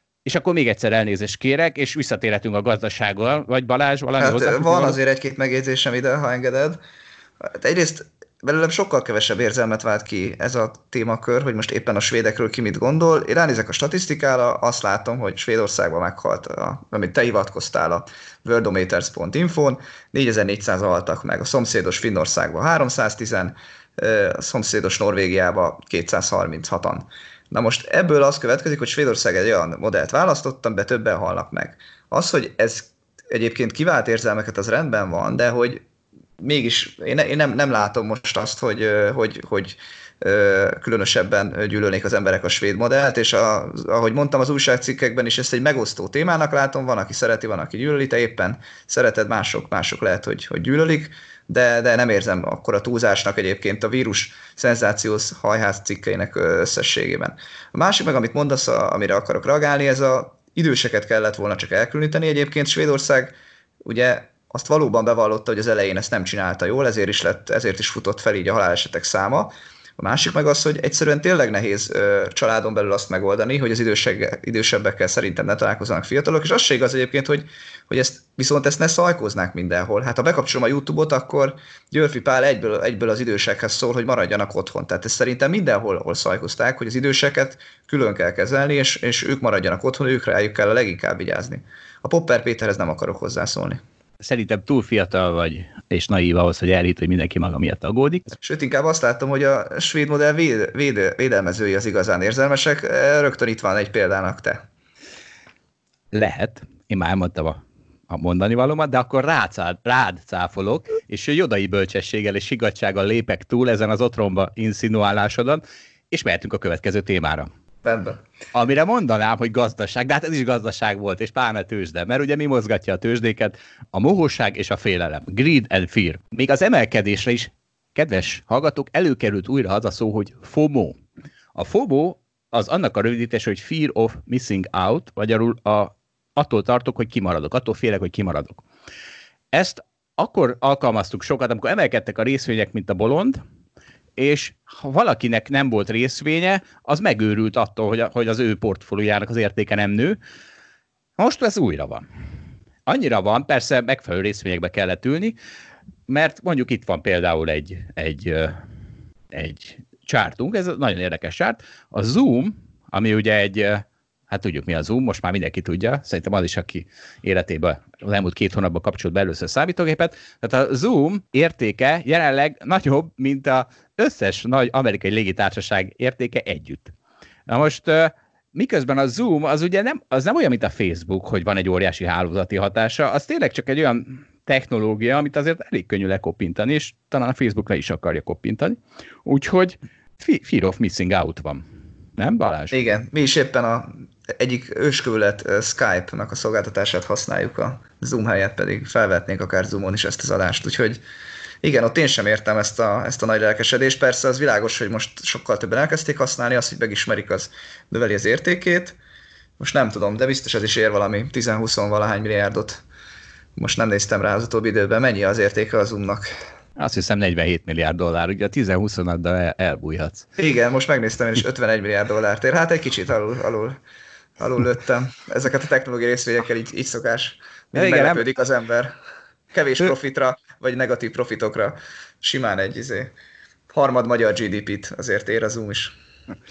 és akkor még egyszer elnézést kérek, és visszatérhetünk a gazdasággal, vagy Balázs, valami hát, Van azért egy-két megjegyzésem ide, ha engeded. Hát egyrészt belőlem sokkal kevesebb érzelmet vált ki ez a témakör, hogy most éppen a svédekről ki mit gondol. Én ránézek a statisztikára, azt látom, hogy Svédországban meghalt, a, amit te hivatkoztál a worldometers.info-n, 4400 haltak meg, a szomszédos Finnországban 310, a szomszédos Norvégiában 236-an. Na most ebből az következik, hogy Svédország egy olyan modellt választottam, be többen halnak meg. Az, hogy ez egyébként kivált érzelmeket, az rendben van, de hogy mégis én, én nem, nem látom most azt, hogy, hogy, hogy különösebben gyűlölnék az emberek a svéd modellt, és a, ahogy mondtam az újságcikkekben is, ezt egy megosztó témának látom, van, aki szereti, van, aki gyűlöli, te éppen szereted, mások, mások lehet, hogy, hogy gyűlölik, de, de nem érzem akkor a túlzásnak egyébként a vírus szenzációs hajház cikkeinek összességében. A másik meg, amit mondasz, amire akarok reagálni, ez a időseket kellett volna csak elkülöníteni. Egyébként Svédország ugye azt valóban bevallotta, hogy az elején ezt nem csinálta jól, ezért is, lett, ezért is futott fel így a halálesetek száma. A másik meg az, hogy egyszerűen tényleg nehéz ö, családon belül azt megoldani, hogy az időseg, idősebbekkel szerintem ne találkozzanak fiatalok, és az se igaz egyébként, hogy, hogy ezt, viszont ezt ne szajkoznák mindenhol. Hát ha bekapcsolom a YouTube-ot, akkor Györfi Pál egyből, egyből az idősekhez szól, hogy maradjanak otthon. Tehát ezt szerintem mindenhol hol szajkozták, hogy az időseket külön kell kezelni, és, és ők maradjanak otthon, ők rájuk kell a leginkább vigyázni. A Popper Péterhez nem akarok hozzászólni szerintem túl fiatal vagy, és naív ahhoz, hogy elhitt, hogy mindenki maga miatt aggódik. Sőt, inkább azt láttam, hogy a svéd modell véd, véd, védelmezői az igazán érzelmesek. Rögtön itt van egy példának te. Lehet. Én már elmondtam a, a mondani valómat, de akkor rád, rád cáfolok, és jodai bölcsességgel és sigatsággal lépek túl ezen az otromba insinuálásodon, és mehetünk a következő témára. Rendben. Amire mondanám, hogy gazdaság, de hát ez is gazdaság volt, és pláne tőzsde, mert ugye mi mozgatja a tőzsdéket? A mohóság és a félelem. Greed and fear. Még az emelkedésre is, kedves hallgatók, előkerült újra az a szó, hogy FOMO. A FOMO az annak a rövidítés, hogy Fear of Missing Out, vagy a, attól tartok, hogy kimaradok, attól félek, hogy kimaradok. Ezt akkor alkalmaztuk sokat, amikor emelkedtek a részvények, mint a bolond, és ha valakinek nem volt részvénye, az megőrült attól, hogy, a, hogy az ő portfóliójának az értéke nem nő. Most ez újra van. Annyira van, persze megfelelő részvényekbe kellett ülni, mert mondjuk itt van például egy, egy, egy csártunk, ez nagyon érdekes csárt. A Zoom, ami ugye egy, hát tudjuk mi a Zoom, most már mindenki tudja, szerintem az is, aki életében az elmúlt két hónapban kapcsolt be először számítógépet. Tehát a Zoom értéke jelenleg nagyobb, mint az összes nagy amerikai légitársaság értéke együtt. Na most miközben a Zoom az ugye nem, az nem olyan, mint a Facebook, hogy van egy óriási hálózati hatása, az tényleg csak egy olyan technológia, amit azért elég könnyű lekoppintani, és talán a Facebook le is akarja koppintani. Úgyhogy fear of missing out van. Nem, Balázs? Igen, mi is éppen a egyik őskövület Skype-nak a szolgáltatását használjuk, a Zoom helyett pedig felvetnénk akár Zoomon is ezt az adást, úgyhogy igen, ott én sem értem ezt a, ezt a nagy lelkesedést. Persze az világos, hogy most sokkal többen elkezdték használni, az, hogy megismerik, az növeli az értékét. Most nem tudom, de biztos ez is ér valami 10-20 valahány milliárdot. Most nem néztem rá az utóbbi időben. Mennyi az értéke az Zoomnak? Azt hiszem 47 milliárd dollár, ugye a 10-20 de el, elbújhatsz. Igen, most megnéztem, és 51 milliárd dollárt ér. Hát egy kicsit alul, alul, alul lőttem. Ezeket a technológiai részvényekkel így, így szokás. Ja, igen, meglepődik az ember. Kevés profitra, vagy negatív profitokra simán egy izé, harmad magyar GDP-t azért ér az Zoom is.